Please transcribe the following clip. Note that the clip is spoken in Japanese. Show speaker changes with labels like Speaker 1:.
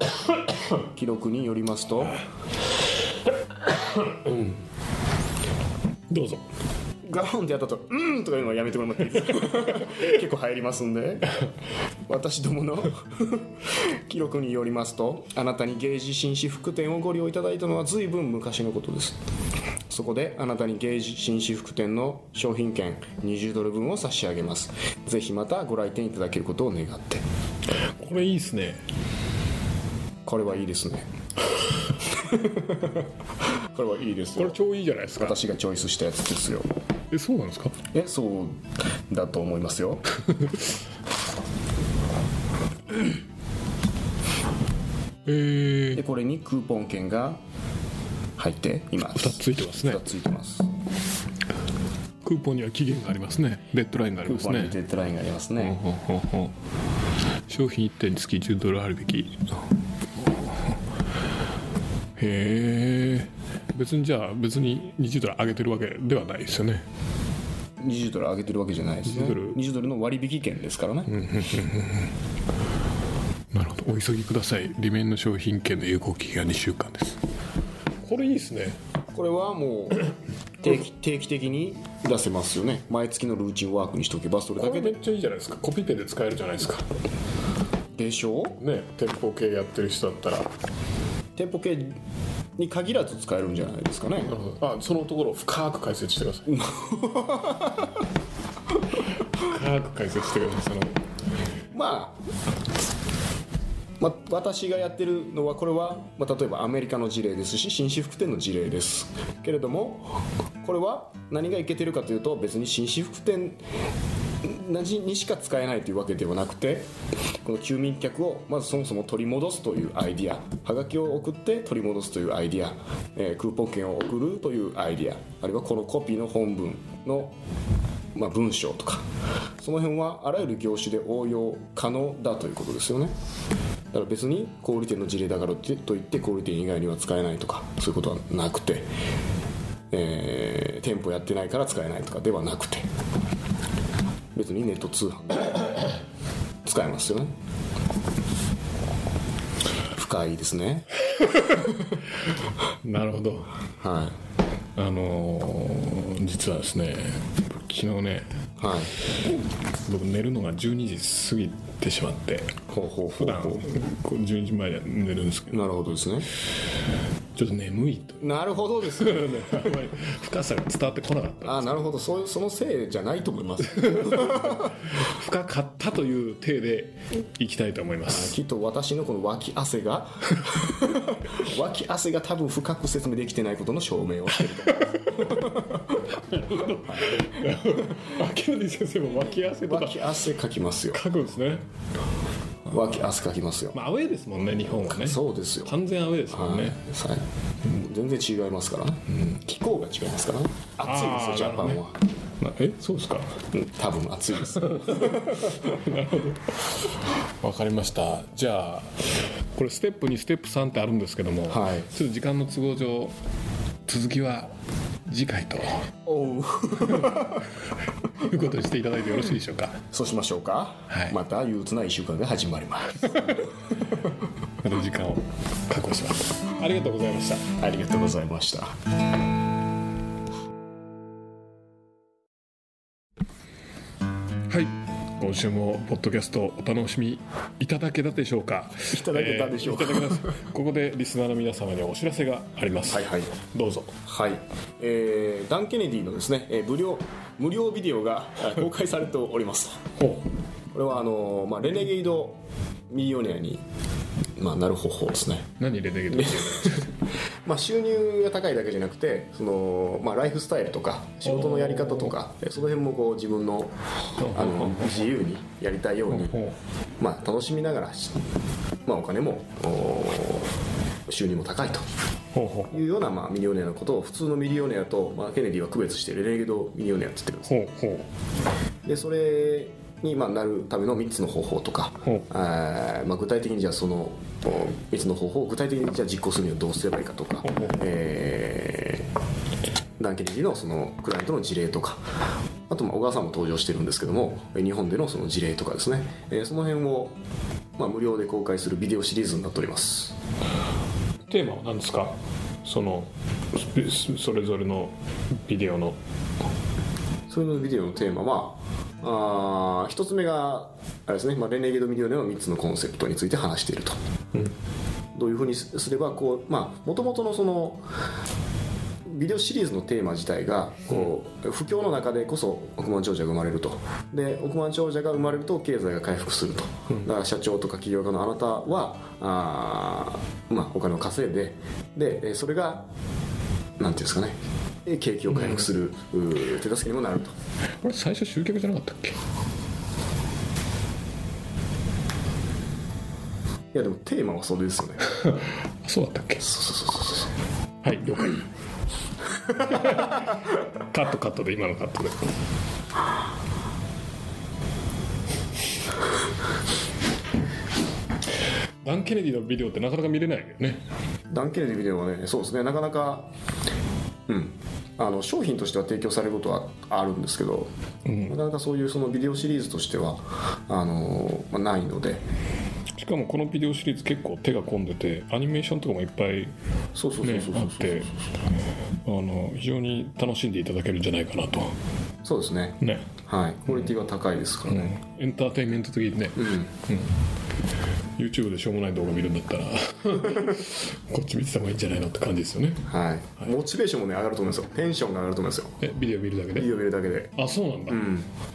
Speaker 1: 記録によりますと
Speaker 2: どうぞ
Speaker 1: ガーンってやったと「うん」とかいうのはやめてもらっていいですか結構入りますんで私どもの 記録によりますとあなたにゲージ紳士服店をご利用いただいたのは随分昔のことですそこであなたにゲージ紳士服店の商品券20ドル分を差し上げますぜひまたご来店いただけることを願って
Speaker 2: これいいですね
Speaker 1: これはいいですねこれはいいです
Speaker 2: これ
Speaker 1: よ
Speaker 2: 超いいじゃないですか
Speaker 1: 私がチョイスしたやつですよ
Speaker 2: えそうなんですか
Speaker 1: えそうだと思いますよ
Speaker 2: えー、
Speaker 1: でこれにクーポン券が入っています
Speaker 2: 2つついてますね
Speaker 1: 2つついてます
Speaker 2: クーポンには期限がありますねデッドラインがあり
Speaker 1: ク
Speaker 2: ま
Speaker 1: ー
Speaker 2: す
Speaker 1: ポン
Speaker 2: ね
Speaker 1: にデッドラインがありますね、
Speaker 2: ほうほうほう商品1点につき10ドルあるべきへえ別にじゃあ別に20ドル上げてるわけではないですよね
Speaker 1: 20ドル上げてるわけじゃないですね
Speaker 2: 20ドル
Speaker 1: 20ドルの割引券ですからね、
Speaker 2: なるほどお急ぎください利面の商品券の有効期限は2週間ですこれいいですね
Speaker 1: これはもう定期定期的に出せますよね毎月のルーチンワークにしとけばそれだ
Speaker 2: こ
Speaker 1: け
Speaker 2: れめ
Speaker 1: で
Speaker 2: っちゃいいじゃないですかコピペで使えるじゃないですか
Speaker 1: でしょう
Speaker 2: ね店舗系やってる人だったら
Speaker 1: 店舗系に限らず使えるんじゃないですかね
Speaker 2: あそのところを深く解説してください深く解説してくださいその
Speaker 1: まあま私がやってるのはこれは、まあ、例えばアメリカの事例ですし紳士服店の事例ですけれどもこれは何がいけてるかというと別に紳士服店にしか使えないというわけではなくてこの休眠客をまずそもそも取り戻すというアイディアはがきを送って取り戻すというアイディア、えークーポン券を送るというアイディアあるいはこのコピーの本文のまあ、文章とかその辺はあらゆる業種で応用可能だということですよねだから別に小売店の事例だからってといって小売店以外には使えないとかそういうことはなくて、えー店舗やってないから使えないとかではなくて別にネット通販で使えますよね深いですね
Speaker 2: なるほど
Speaker 1: は
Speaker 2: あのー実はですね昨日ね
Speaker 1: いはい
Speaker 2: 僕寝るのが12時過ぎてしまって
Speaker 1: ほうほうほ
Speaker 2: 普
Speaker 1: う
Speaker 2: 段
Speaker 1: ほう
Speaker 2: こう12時前には寝るんですけど
Speaker 1: なるほどですね
Speaker 2: ちょっと眠いと
Speaker 1: なるほどですね
Speaker 2: あんまり深さが伝わってこなかった
Speaker 1: あなるほどそういうそのせいじゃないと思います
Speaker 2: 深かったという体でいきたいと思います
Speaker 1: きっと私のこの脇汗 が脇汗が多分深く説明できてないことの証明をしてると
Speaker 2: 秋のり先生も脇汗とか
Speaker 1: 脇汗かきますよ
Speaker 2: 書くんですね
Speaker 1: 脇汗かきますよ
Speaker 2: まあアウェーですもんね日本はね
Speaker 1: そうですよ
Speaker 2: 完全アウェーですもんね、
Speaker 1: はい全然違いますからね、気候が違いますからね暑いですよ
Speaker 2: あー
Speaker 1: ジャパンは、
Speaker 2: なえそうですか
Speaker 1: うん多分暑いです
Speaker 2: わかりましたじゃあこれステップ2ステップ3ってあるんですけども、
Speaker 1: はい
Speaker 2: ちょっと時間の都合上続きは次回と
Speaker 1: おう
Speaker 2: いうことにしていただいてよろしいでしょうか
Speaker 1: そうしましょうか、
Speaker 2: はい
Speaker 1: また憂鬱な1週間が始まります
Speaker 2: また時間を確保しますありがとうございました
Speaker 1: ありがとうございました
Speaker 2: はい今週もポッドキャストをお楽しみいただけたでしょうか
Speaker 1: いただけたでしょうか
Speaker 2: えーいただけますここでリスナーの皆様にお知らせがあります
Speaker 1: はいはい
Speaker 2: どうぞ
Speaker 1: はい、えーダン・ケネディのですね、えー無料無料ビデオがえー公開されております
Speaker 2: ほ
Speaker 1: これはあのーまあ、レネゲイドミリオネアに、まあ、なる方法ですね、
Speaker 2: う何入れてあげて
Speaker 1: まあ、収入が高いだけじゃなくてその、まあ、ライフスタイルとか仕事のやり方とかえーその辺もこう自分のあの自由にやりたいように
Speaker 2: ほう、
Speaker 1: まあ、楽しみながら、しまあ、お金もお収入も高いと
Speaker 2: ほうほ
Speaker 1: いうような、まあ、ミリオネアのことを普通のミリオネアと、まあ、ケネディは区別してレネゲドミリオネアって言ってるんで
Speaker 2: う
Speaker 1: す
Speaker 2: ほうほ
Speaker 1: でそれに、まあ、なるための3つの方法とか、
Speaker 2: ほう
Speaker 1: あーまあ、具体的にじゃあその3つの方法を具体的にじゃあ実行するにはどうすればいいかとか
Speaker 2: ほうほう、
Speaker 1: えーダン・ケネディのそのクライアントの事例とかあとまあ小川さんも登場してるんですけどもえ日本でのその事例とかですね、えーその辺を、まあ、無料で公開するビデオシリーズになっております
Speaker 2: うテーマは何ですかそのそそれぞれのビデオの
Speaker 1: それのビデオのテーマはあー一つ目があれですね、まあ、レネゲード・ミリオネの3つのコンセプトについて話していると、どういうふうにすすればこうまあもともとのそのビデオシリーズのテーマ自体がこう不況の中でこそ億万長者が生まれるとで億万長者が生まれると経済が回復するとだから社長とか起業家のあなたはあー、まあ、お金を稼いででえーそれがなんていうんですかねえー景気を回復する、うー手助けにもなると
Speaker 2: これ最初集客じゃなかったっけ
Speaker 1: いやでもテーマはそれです よね
Speaker 2: あそうだったっけ
Speaker 1: そうそうそうそうそう
Speaker 2: はい了 解カットカットで今のカットでダン・ケネディのビデオってなかなか見れないよね
Speaker 1: ダン・ケネディビデオはねそうですねなかなかうんあの商品としては提供されることはあるんですけど、なかなかそういうそのビデオシリーズとしてはあの、まあ、ないので
Speaker 2: しかもこのビデオシリーズ結構手が込んでてアニメーションとかもいっぱい
Speaker 1: そうそうそう
Speaker 2: ね
Speaker 1: そう
Speaker 2: あ
Speaker 1: そう
Speaker 2: っ
Speaker 1: そう、
Speaker 2: てあの非常に楽しんでいただけるんじゃないかなと
Speaker 1: そうですね
Speaker 2: ね
Speaker 1: はいクオリティは高いですからね、
Speaker 2: エンターテインメント的にね、YouTube でしょうもない動画見るんだったら こっち見てた方がいいんじゃないのって感じですよね
Speaker 1: はい、モチベーションもね上がると思うんですよテンションが上がると思うんですよ
Speaker 2: えビデオ見るだけ
Speaker 1: ビ
Speaker 2: で
Speaker 1: デオ見るだけで、
Speaker 2: あそうなんだ、
Speaker 1: うん、